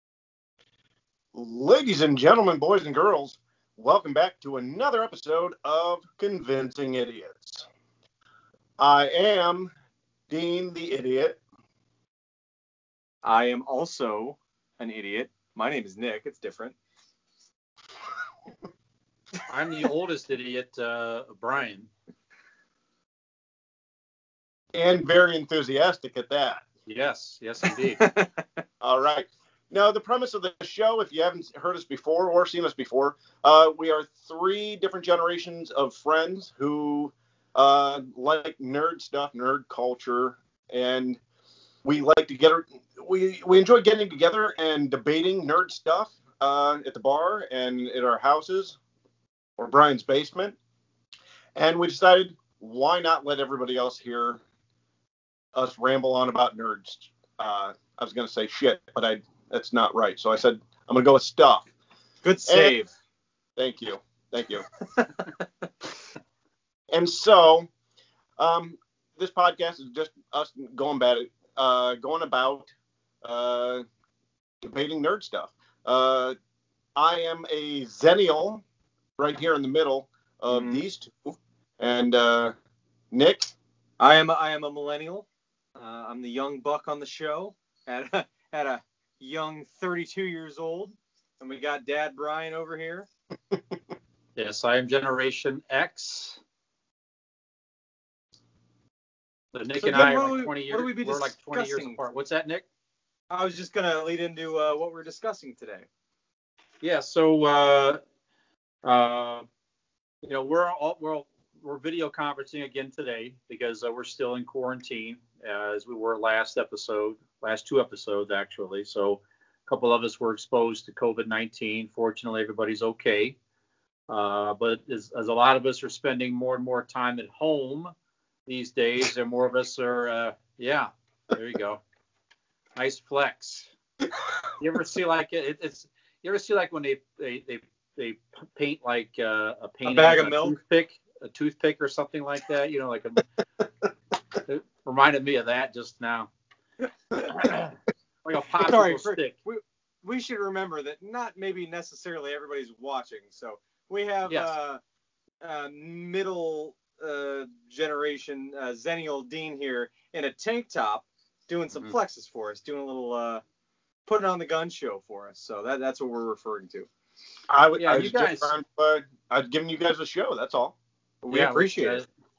Ladies and gentlemen, boys and girls, welcome back to another episode of Convincing Idiots. I am Dean the Idiot. I am also an idiot. My name is Nick. It's different. I'm the oldest idiot, uh, Brian. And very enthusiastic at that. Yes, yes, indeed. All right. Now, the premise of the show, if you haven't heard us before or seen us before, uh, we are three different generations of friends who uh, like nerd stuff, nerd culture, and we like to get we we enjoy getting together and debating nerd stuff uh, at the bar and at our houses or Brian's basement. And we decided, why not let everybody else hear us ramble on about nerds? Uh, I was going to say shit, but I that's not right. So I said, I'm going to go with stuff. Good save. And, thank you. Thank you. and so, um, this podcast is just us going about it, uh, going about uh, debating nerd stuff. Uh, I am a Xennial right here in the middle of mm-hmm. these two. And uh, Nick? I am I am a millennial. Uh, I'm the young buck on the show at a, at a young 32 years old. And we got Dad Brian over here. yes, I am Generation X. So Nick so and I are like 20 years. We we're like 20 years apart. What's that, Nick? I was just gonna lead into uh, what we're discussing today. Yeah. So uh, uh, you know, we're all, we're we're video conferencing again today because uh, we're still in quarantine uh, as we were last episode, last two episodes actually. So a couple of us were exposed to COVID-19. Fortunately, everybody's okay. Uh, but as, as, a lot of us are spending more and more time at home these days, and more of us are, uh, yeah, there you go, nice flex. You ever see like it, it's you ever see like when they they they they paint like uh, a painting, a bag of milk, toothpick, a toothpick or something like that. You know, like a, it reminded me of that just now. Like a popsicle Sorry, stick. We, we should remember that not maybe necessarily everybody's watching. So we have yes. uh, uh, middle uh, generation uh, Xennial Dean here in a tank top doing some mm-hmm. flexes for us, doing a little uh, putting on the gun show for us. So that, that's what we're referring to. I would. Yeah, I you guys. Trying, uh, I've given you guys a show. That's all. We yeah, appreciate it.